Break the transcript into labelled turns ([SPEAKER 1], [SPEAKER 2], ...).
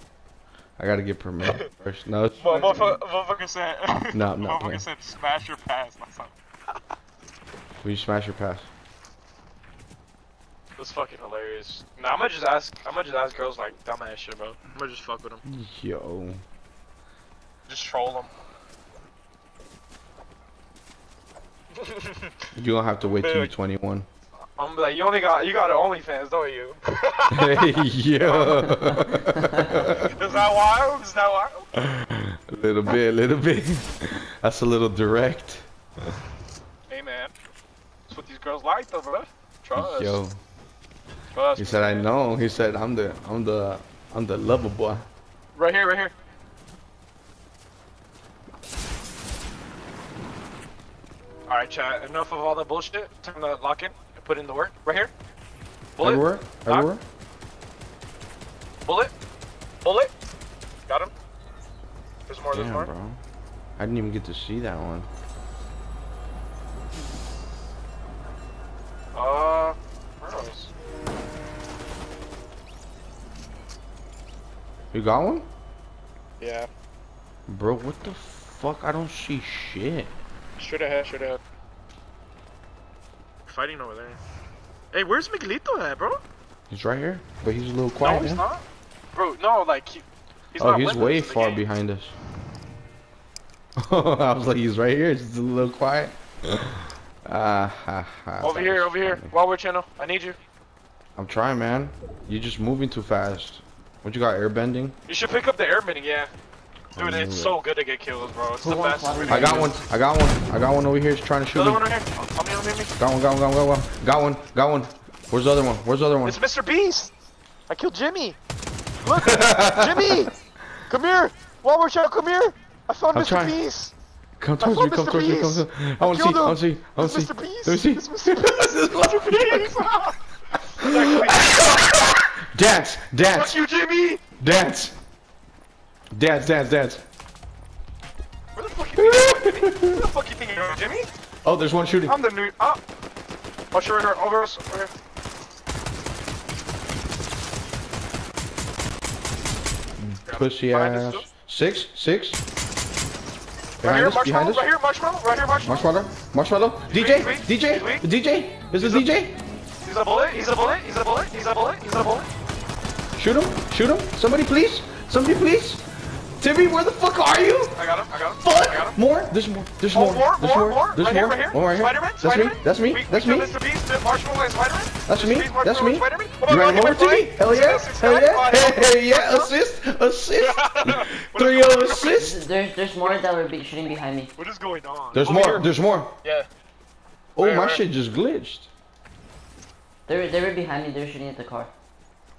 [SPEAKER 1] I gotta get permission first. No, it's-
[SPEAKER 2] Mo- Motherfucker, said.
[SPEAKER 1] No, I'm not
[SPEAKER 2] Motherfucker
[SPEAKER 1] playing.
[SPEAKER 2] said smash your pass last time.
[SPEAKER 1] will you smash your pass?
[SPEAKER 2] That's fucking hilarious. Nah, I'm gonna just ask. I'm gonna just ask girls like dumbass shit, bro. I'm gonna just fuck with them.
[SPEAKER 1] Yo.
[SPEAKER 2] Just troll them.
[SPEAKER 1] You don't have to wait till you're 21.
[SPEAKER 2] I'm like, you only got you got OnlyFans, don't you?
[SPEAKER 1] hey, yo.
[SPEAKER 2] Is that wild? Is that wild?
[SPEAKER 1] a little bit, a little bit. That's a little direct.
[SPEAKER 2] Hey man, that's what these girls like, though, bro. Trust.
[SPEAKER 1] Yo.
[SPEAKER 2] Trust
[SPEAKER 1] He
[SPEAKER 2] me,
[SPEAKER 1] said, I know. He said, I'm the, I'm the, I'm the lover boy.
[SPEAKER 2] Right here, right here. Alright, chat. Enough of all the bullshit. Time to lock in and put in the work. Right here. Bullet.
[SPEAKER 1] Everywhere?
[SPEAKER 2] Knock.
[SPEAKER 1] Everywhere?
[SPEAKER 2] Bullet. Bullet. Got him. There's more, there's
[SPEAKER 1] Damn,
[SPEAKER 2] more.
[SPEAKER 1] bro. I didn't even get to see that one.
[SPEAKER 2] Uh, where else?
[SPEAKER 1] You got one?
[SPEAKER 2] Yeah.
[SPEAKER 1] Bro, what the fuck? I don't see shit.
[SPEAKER 2] Straight ahead, straight ahead. Fighting over there. Hey, where's Miguelito at, bro?
[SPEAKER 1] He's right here, but he's a little quiet.
[SPEAKER 2] no, he's
[SPEAKER 1] man.
[SPEAKER 2] not. Bro, no, like he, he's
[SPEAKER 1] oh,
[SPEAKER 2] not
[SPEAKER 1] he's way
[SPEAKER 2] us in the
[SPEAKER 1] far
[SPEAKER 2] game.
[SPEAKER 1] behind us. I was like, he's right here, just a little quiet. Ah, ha, ha.
[SPEAKER 2] Over here,
[SPEAKER 1] was
[SPEAKER 2] over here.
[SPEAKER 1] funny.
[SPEAKER 2] Huawei channel. I need you.
[SPEAKER 1] I'm trying, man. You're just moving too fast. What you got, airbending?
[SPEAKER 2] You should pick up the airbending, yeah. Dude, it's
[SPEAKER 1] it.
[SPEAKER 2] so good to get kills, bro. It's
[SPEAKER 3] Who
[SPEAKER 2] the best.
[SPEAKER 1] I got one. I got one. I got one over here. He's trying to shoot
[SPEAKER 2] Another
[SPEAKER 1] me.
[SPEAKER 2] one right here.
[SPEAKER 1] Got one. Got one. Got one. Got one. Got one. Got one. Where's the other one? Where's the other one?
[SPEAKER 2] It's Mr. Beast. I killed Jimmy. Look, Jimmy. Come here. Huawei channel, come here. I found
[SPEAKER 1] I'm
[SPEAKER 2] Mr.
[SPEAKER 1] trying.
[SPEAKER 2] Beast.
[SPEAKER 1] Come towards me. Come towards me. Come towards me. I want to see.
[SPEAKER 2] killed
[SPEAKER 1] I want to see. I want to see.
[SPEAKER 2] Mr. Beast.
[SPEAKER 1] Let me see.
[SPEAKER 2] It's Mr. Beast. It's Mr. Beast. It's actually-
[SPEAKER 1] Dance.
[SPEAKER 2] Fuck
[SPEAKER 1] Dance.
[SPEAKER 2] you, Jimmy.
[SPEAKER 1] Dance. Dance. Dance. Dance.
[SPEAKER 2] Where the fuck you think you're going, Jimmy? Where the fuck you think you're going, Jimmy?
[SPEAKER 1] Oh, there's one shooting.
[SPEAKER 2] I'm the new. Oh. Oh, sure, right here. Over us. Over here.
[SPEAKER 1] Mm, pussy
[SPEAKER 2] Behind
[SPEAKER 1] ass. Six. Six.
[SPEAKER 2] Right here,
[SPEAKER 1] Behind us. Behind
[SPEAKER 2] marshmallow. Right here, marshmallow. Right here, marshmallow.
[SPEAKER 1] Marshmallow. Marshmallow. DJ. DJ. DJ. Is it
[SPEAKER 2] He's
[SPEAKER 1] DJ?
[SPEAKER 2] He's a bullet. He's a bullet. He's a bullet. He's a bullet. He's a bullet.
[SPEAKER 1] Shoot him! Shoot him! Somebody please! Somebody please! Timmy, where the fuck are you?
[SPEAKER 2] I got him. I got him. I got
[SPEAKER 1] Fuck!
[SPEAKER 2] him.
[SPEAKER 1] More! There's more! There's
[SPEAKER 2] Oh,
[SPEAKER 1] more!
[SPEAKER 2] more,
[SPEAKER 1] There's
[SPEAKER 2] more, more.
[SPEAKER 1] There's
[SPEAKER 2] right here,
[SPEAKER 1] more!
[SPEAKER 2] right here.
[SPEAKER 1] One right here.
[SPEAKER 2] Spider-Man.
[SPEAKER 1] That's me!
[SPEAKER 2] Spider-Man.
[SPEAKER 1] That's me!
[SPEAKER 2] We,
[SPEAKER 1] That's
[SPEAKER 2] we
[SPEAKER 1] me!
[SPEAKER 2] Mr. Beast, Marshmallow, and Spider-Man.
[SPEAKER 1] That's
[SPEAKER 2] Mr.
[SPEAKER 1] me!
[SPEAKER 2] Beast,
[SPEAKER 1] That's me!
[SPEAKER 2] Spider-Man.
[SPEAKER 1] You
[SPEAKER 2] Come on,
[SPEAKER 1] ran him over to me? Hell yeah! Hell
[SPEAKER 2] nine,
[SPEAKER 1] yeah!
[SPEAKER 2] five.
[SPEAKER 1] Hey, hey, yeah! Assist! Assist! Three of assist!
[SPEAKER 3] There's there's more that were be shooting behind me.
[SPEAKER 2] What is going on?
[SPEAKER 1] There's
[SPEAKER 2] Over
[SPEAKER 1] more!
[SPEAKER 2] here.
[SPEAKER 1] There's more!
[SPEAKER 2] Yeah.
[SPEAKER 1] Oh,
[SPEAKER 2] Where,
[SPEAKER 1] my
[SPEAKER 2] where?
[SPEAKER 1] shit just glitched.
[SPEAKER 3] They were they were behind me. They were shooting at the car.